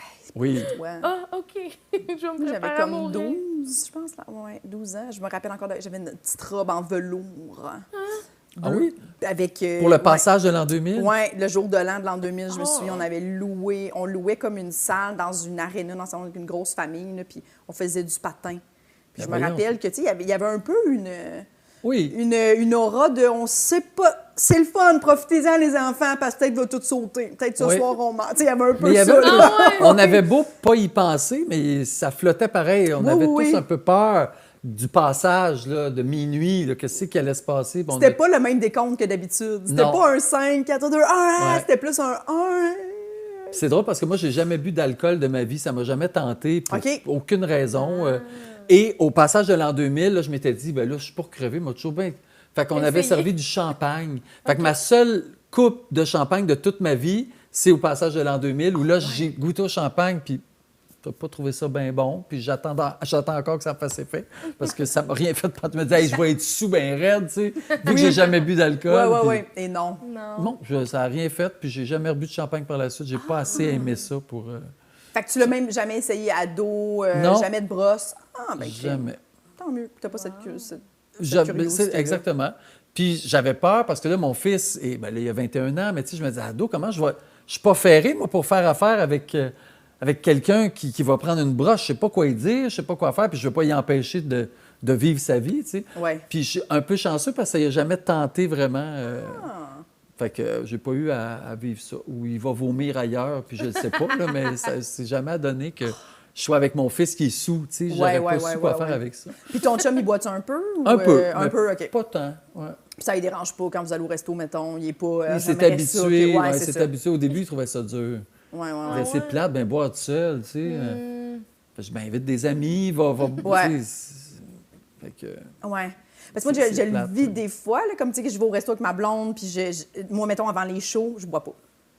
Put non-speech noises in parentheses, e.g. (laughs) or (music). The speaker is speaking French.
Oui. Ouais. Ah, OK. (laughs) je vais me Moi, J'avais préparer à comme mourir. 12, je pense. Là. Ouais, 12 ans. Je me rappelle encore, de- j'avais une petite robe en velours. Hein? Ah oui? Avec, euh, Pour le ouais. passage de l'an 2000? Ouais, le jour de l'an de l'an 2000, Ah! je me Oh. souviens, on avait loué, on louait comme une salle dans une aréna, dans une grosse famille, là, puis on faisait du patin. Puis je Ben me voyons. rappelle que, tu sais, il y avait- il y avait un peu une, Oui. une, une aura de on sait pas, c'est le fun, profitez-en les enfants, parce que peut-être va tout sauter. Peut-être ce Oui. soir, on ment. Tu sais, il y avait un peu Mais il y avait- ça. Ah là. on avait beau pas y penser, mais ça flottait pareil. On Oui, avait oui, tous oui. un peu peur du passage là, de minuit. là, Qu'est-ce qui allait se passer? Bon, on C'était a- pas le même décompte que d'habitude. C'était Non. pas un 5, 4, 2, 1, Ouais. c'était plus un 1. C'est drôle parce que moi, j'ai jamais bu d'alcool de ma vie. Ça m'a jamais tenté pour OK. Ah. aucune raison. euh. Et au passage de l'an 2000, là, je m'étais dit, ben là, je suis pour crever, moi, toujours bien. Fait qu'on avait Essayez. servi du champagne. Fait que ma seule coupe de champagne de toute ma vie, c'est au passage de l'an 2000 où Ah, là, j'ai goûté au champagne, puis t'as pas trouvé ça bien bon, puis j'attends dans- j'attends encore que ça me fasse effet parce que ça m'a rien fait quand tu me dis, Hey, je vais être sous bien raide, tu sais, vu que j'ai jamais bu d'alcool. Ouais, ouais, puis- ouais. Et non. Non. non, je- ça n'a rien fait, puis j'ai jamais rebu de champagne par la suite. J'ai pas assez aimé ça pour. euh, Fait que tu l'as même jamais essayé à dos, euh, Non. jamais de brosse. Ah, ben, jamais. tant mieux. T'as pas cette queue. cette- J'avais- curiosité, c'est- là. exactement. Puis j'avais peur parce que là, mon fils, et ben, là, il a 21 ans, mais tu sais, je me disais, ado, comment je vais. Je suis pas ferré, moi, pour faire affaire avec, euh, avec quelqu'un qui, qui va prendre une broche. Je sais pas quoi y dire, je sais pas quoi faire, puis je veux pas y empêcher de, de vivre sa vie, tu sais. Ouais. Puis je suis un peu chanceux parce que ça y a jamais tenté vraiment. euh, Ah. Fait que euh, j'ai pas eu à, à vivre ça. Ou il va vomir ailleurs, puis je le sais pas, là, mais ça- c'est jamais à donner que je sois avec mon fils qui est sous, tu sais. Ouais, J'aurais ouais, pas ouais, su quoi ouais, faire ouais. avec ça. Puis ton chum, il boit-tu un peu? ou, (laughs) Un peu. euh, un mais peu, OK. Euh, Pas tant. ouais. Puis ça, il dérange pas quand vous allez au resto, mettons. Il est pas. euh, Il s'est j'aimerais ça, OK, habitué. ouais, ouais, il c'est s'est ça. habitué. Au début, il trouvait ça dur. Ouais, ouais, ouais. Mm. Ben, C'est plate, ben boire tout seul, tu sais. euh. Hum. Fait que Je m'invite des amis, va, va. tu Ouais. sais, c'est- Fait que- Ouais. Parce que moi, C'est- je, je c'est le plate, vis hein. des fois, là, comme tu sais, que je vais au resto avec ma blonde, puis je, je- moi, mettons, avant les shows, je bois pas.